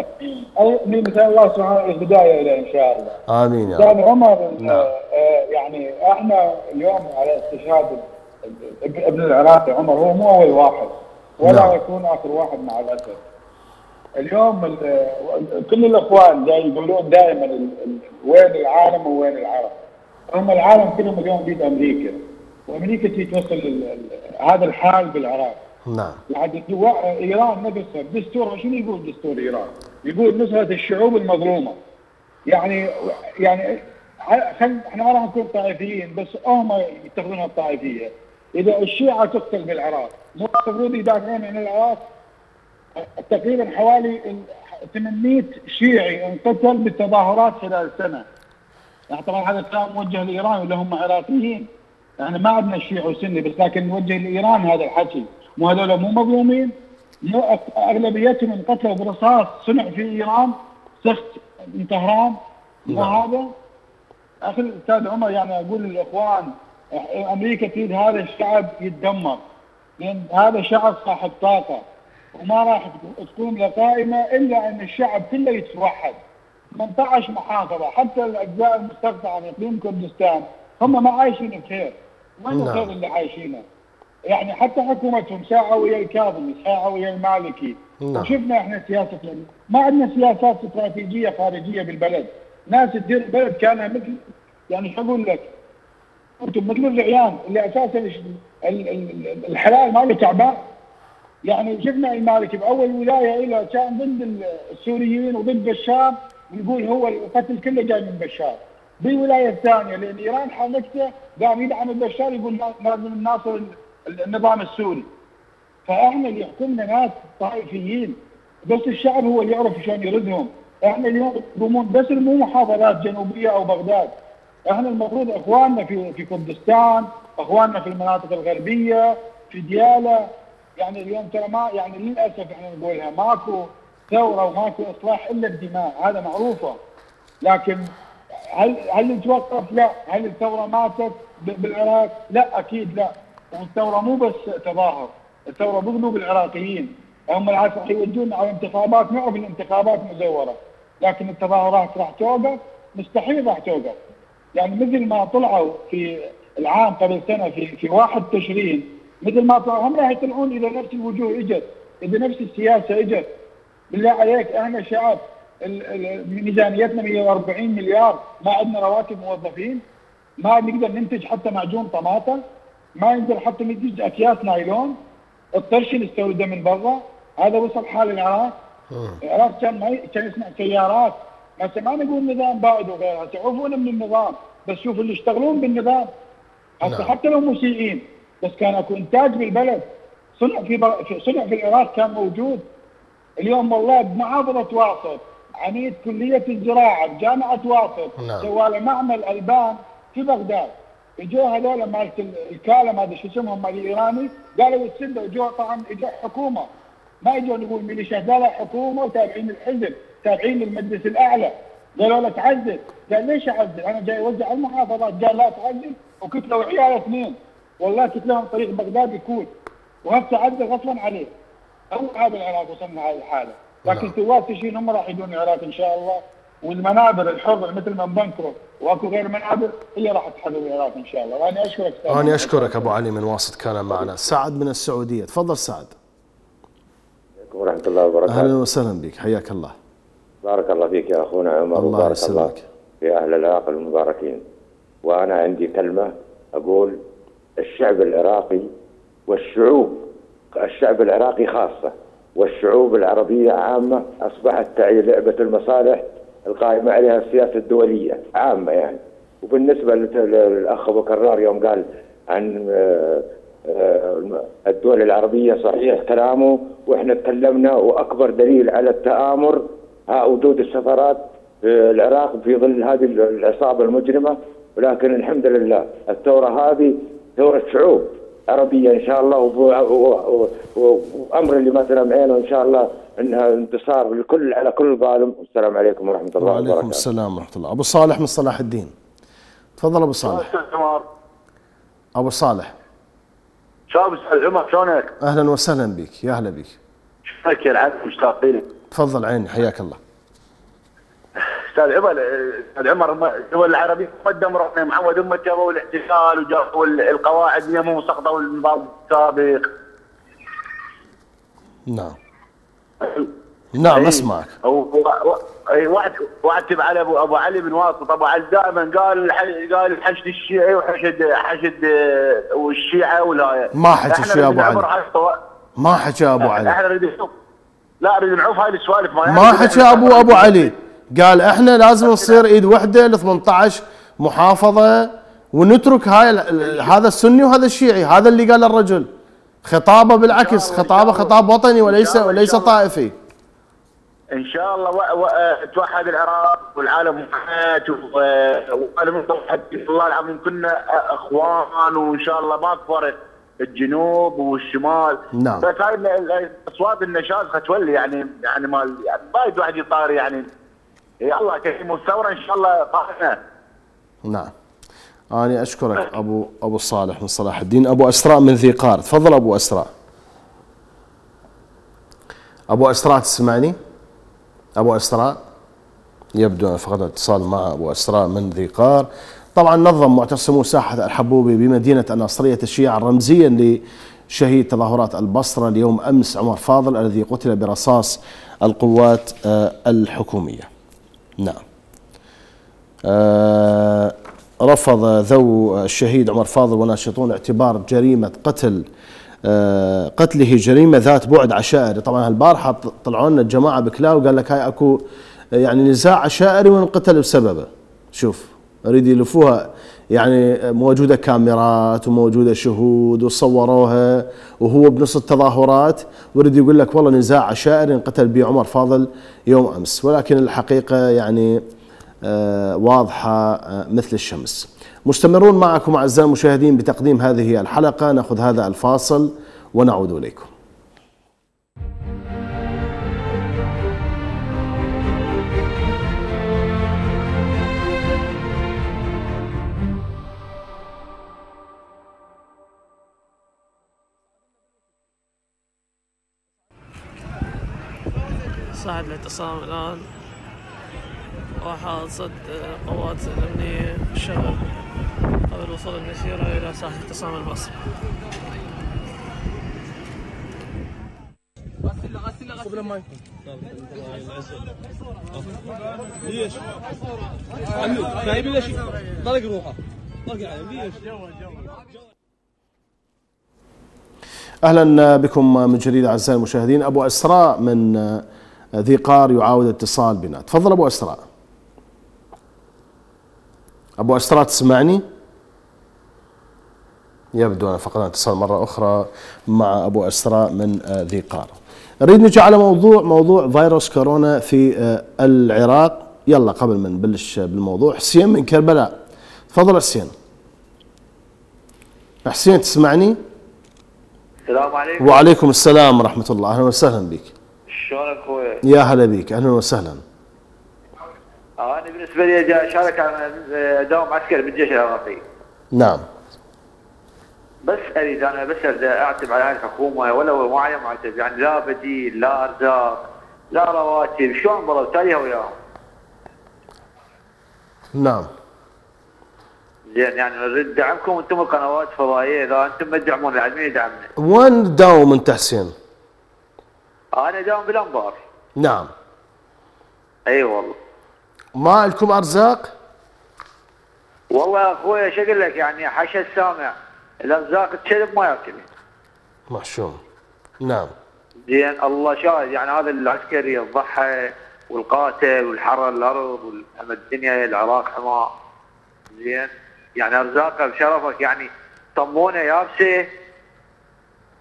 نسال الله سبحانه الهداية إلى إن شاء الله. آمين يا رب. عمر نعم. آه، يعني أحنا اليوم على استشهاد ابن ابن العراقي عمر هو مو أول واحد. ولا نعم. يكون آخر واحد مع الاسف. اليوم ال- كل الأخوان جاي يقولون دائما وين العالم ووين العرب. هم العالم كلهم اليوم بيد أمريكا وأمريكا تي توصل هذا الحال بالعراق. نعم بعد إيران نفسها دستورها شنو يقول دستور إيران؟ يقول نصرة الشعوب المظلومة. يعني يعني إحنا ما راح نكون طائفيين بس هم يتخذونها الطائفية. إذا الشيعة تقتل بالعراق مو المفروض يدافعون عن العراق؟ تقريبا حوالي ال- 800 شيعي انقتل بالتظاهرات خلال سنة. يعني طبعا هذا الكلام موجه لإيران ولا هم عراقيين. إحنا ما عندنا شيعي وسني بس لكن نوجه لإيران هذا الحكي، مو هذول مو مظلومين؟ مو أغلبيتهم انقتلوا برصاص صنع في إيران سخت من طهران مو نعم. هذا؟ أخي الأستاذ عمر يعني أقول للإخوان أمريكا تريد هذا الشعب يتدمر. لأن هذا شعب صاحب طاقة. وما راح تقوم له قائمة إلا أن الشعب كله يتوحد. 18 محافظة. حتى الأجزاء المستقطعة من إقليم كردستان هم ما عايشين بخير. وين نعم. الخير اللي عايشينه؟ يعني حتى حكومتهم ساعة ويا الكاظمي ساعة ويا المالكي. نعم. وشفنا إحنا سياسة ما عندنا سياسات استراتيجية خارجية بالبلد. ناس تدير البلد كانها مثل يعني شو أقول لك؟ أنتم مثل الرعيان اللي أساسا الحلال ماله تعبان. يعني شفنا المالكي بأول ولاية له كان ضد ال- السوريين وضد بشار ويقول هو القتل كله جاي من بشار. بالولاية الثانية لأن إيران حركته قام يدعم البشار يقول لازم نناصر ال- ال- النظام السوري. فإحنا اللي يحكمنا ناس طائفيين بس الشعب هو اللي يعرف شلون يردهم. إحنا اليوم يقومون بس مو محافظات جنوبية أو بغداد. إحنا المفروض اخواننا في في كردستان اخواننا في المناطق الغربية في دياله يعني اليوم ترى ما يعني للأسف إحنا نقولها ماكو ثورة وماكو إصلاح إلا الدماء هذا معروفة لكن هل هل نتوقف؟ لا، هل الثورة ماتت بالعراق؟ لا أكيد لا، والثورة مو بس تظاهر، الثورة بقلوب العراقيين، هم راح يودونا على انتخابات نعرف الانتخابات مزورة، لكن التظاهرات راح توقف؟ مستحيل راح توقف. يعني مثل ما طلعوا في العام قبل سنة في في واحد تشرين مثل ما طلعوا هم راح يطلعون إذا نفس الوجوه إجت، إذا نفس السياسة إجت. بالله عليك إحنا شعب ميزانيتنا 140 مليار ما عندنا رواتب موظفين ما نقدر ننتج حتى معجون طماطم ما نقدر حتى ننتج أكياس نايلون الطرش نستورده من برا. هذا وصل حال العراق. العراق كان ما كان يصنع سيارات هسه ما نقول نظام بائد وغيرها تعرفون من النظام بس شوف اللي يشتغلون بالنظام. هسه نعم. حتى لو مسيئين بس كان أكو إنتاج بالبلد. صنع في بر- صنع في العراق كان موجود. اليوم والله بمحافظة واسط عميد كلية الزراعة بجامعة واسط نعم. سوى له معمل ألبان في بغداد. إجوا هذول مالت ال- الكالم هذا شو اسمهم مال الايراني قالوا السده إجوا طبعا إجوا حكومة. ما إجوا نقول ميليشيا قالوا حكومة وتابعين الحزب. تابعين للمجلس الأعلى. قالوا له تعزل قال ليش اعزل أنا جاي أوزع على المحافظات. قال لا تعزل وكتلوا عياله اثنين. والله كتلهم طريق بغداد يكون. وهسه عزل غصبا عليه. اول هذا العراق وصلنا هذه الحالة. لكن ثوات تشين هم راح يدون العراق إن شاء الله. والمنابر الحره مثل ما بنكروا واكو غير منابر هي راح تحرر العراق إن شاء الله. وأنا أشكرك. أستاذ أنا أشكرك أبو علي من واسط كان معنا. سعد من السعودية. تفضل سعد. ورحمة الله وبركاته. أهلا وسهلا بك. حياك الله. بارك الله فيك يا أخونا عمر الله وبارك يسلمك. الله في أهل العراق المباركين وأنا عندي كلمة أقول الشعب العراقي والشعوب الشعب العراقي خاصة والشعوب العربية عامة أصبحت تعي لعبة المصالح القائمة عليها السياسة الدولية عامة يعني وبالنسبة للأخ أبو كرار يوم قال عن آه، آه، الدول العربية صحيح كلامه وإحنا تكلمنا وأكبر دليل على التآمر وجود السفارات في العراق في ظل هذه العصابة المجرمة. ولكن الحمد لله الثورة هذه ثورة شعوب عربية إن شاء الله وأمر اللي ما تنام عينه إن شاء الله إنها انتصار لكل على كل ظالم والسلام عليكم ورحمة الله وعليكم وبركاته. السلام ورحمة الله. أبو صالح من صلاح الدين. تفضل أبو صالح. أستاذ عمر أبو صالح. شلون أستاذ عمر شلونك؟ أهلا وسهلا بك. يا أهلا بك. شلونك يا العبد مشتاقين. تفضل عيني حياك الله. أستاذ عمر أستاذ عمر الدول العربية قدم ربنا معود هم جابوا الاحتلال وجابوا القواعد يمهم وسقطوا النظام السابق. نعم. نعم و- اي وعد وعدت على ابو أبو علي بن واسط. أبو علي دائما قال قال الحشد الشيعي وحشد حشد والشيعة والهاي. ما حكى إحنا شيء نعبر علي. ما حكى أبو علي. إحنا نريد نشوف لا نريد نعوف هاي السوالف ما ما حكى ابو أبو علي. قال إحنا لازم نصير إيد وحدة ل 18 محافظة ونترك هاي هذا السني وهذا الشيعي هذا اللي قال الرجل. خطابة بالعكس خطابه خطاب وطني وليس وليس طائفي. إن شاء الله و... و... آه، توحد العراق والعالم وحد و... آه، وأنا من توحد الله العظيم كنا أخوان وإن شاء الله ما فرق الجنوب والشمال. نعم. بس هاي ال- ال- اصوات النشاز تولي يعني يعني مال يعني وايد واحد يطار يعني. يا الله كريم والثوره إن شاء الله قائمه نعم. أنا أشكرك أبو أبو صالح من صلاح الدين. أبو أسراء من ذي قار. تفضل أبو أسراء. أبو أسراء تسمعني؟ أبو أسراء؟ يبدو أن فقد اتصال مع أبو أسراء من ذي قار. طبعا نظم معتصمو ساحة الحبوبي بمدينة الناصرية تشييعا رمزيا شهيد تظاهرات البصرة اليوم أمس عمر فاضل الذي قتل برصاص القوات آه، الحكومية. نعم. آه، رفض ذو الشهيد عمر فاضل وناشطون اعتبار جريمة قتل آه، قتله جريمة ذات بعد عشائري. طبعا البارحة طلعوا لنا الجماعة بكلاو وقال لك هاي أكو يعني نزاع عشائري وانقتل بسببه. شوف. يريد يلفوها. يعني موجودة كاميرات وموجودة شهود وصوروها وهو بنص التظاهرات. ويريد يقول لك والله نزاع عشائري انقتل به عمر فاضل يوم أمس. ولكن الحقيقة يعني آه، واضحة آه، مثل الشمس. مستمرون معكم أعزائي المشاهدين بتقديم هذه الحلقة. نأخذ هذا الفاصل ونعود إليكم. صاعد الاعتصام الآن وحاصد صد قوات الأمنية الشغب قبل وصول المسيرة إلى ساحة اعتصام البصرة؟ أهلا بكم من جديد أعزائي المشاهدين أبو أسراء من ذي قار يعاود اتصال بنا. تفضل أبو أسراء. أبو أسراء تسمعني؟ يبدو أن فقدنا اتصال مرة أخرى مع أبو أسراء من ذي قار. نريد نجي على موضوع موضوع فيروس كورونا في العراق. يلا قبل ما نبلش بالموضوع. حسين من كربلاء. تفضل حسين. حسين تسمعني؟ السلام عليكم. وعليكم السلام ورحمة الله. أهلا وسهلا بك. شلونك أخوي؟ يا هلا بك أهلا وسهلا. أنا بالنسبة لي جاي اشارك على دوام عسكري بالجيش العراقي. نعم. بس أريد أنا بس أعتب على الحكومة ولو ما عليهم معتب يعني لا بديل لا أرزاق لا رواتب شلون ضرب تاليها وياهم. نعم. زين يعني نريد دعمكم أنتم القنوات الفضائيه إذا أنتم ما تدعمون العلمين يدعمنا وين تداوم أنت حسين؟ أنا داوم بالانبار نعم. أي والله. ما لكم أرزاق؟ والله يا أخوي إيش أقول لك يعني حاشا السامع. الأرزاق الكلب ما ياكل محشوم نعم. زين الله شاهد. يعني هذا العسكري الضحى والقاتل والحرر الأرض الدنيا العراق حماة. زين. يعني أرزاقه بشرفك. يعني طمونه يابسه.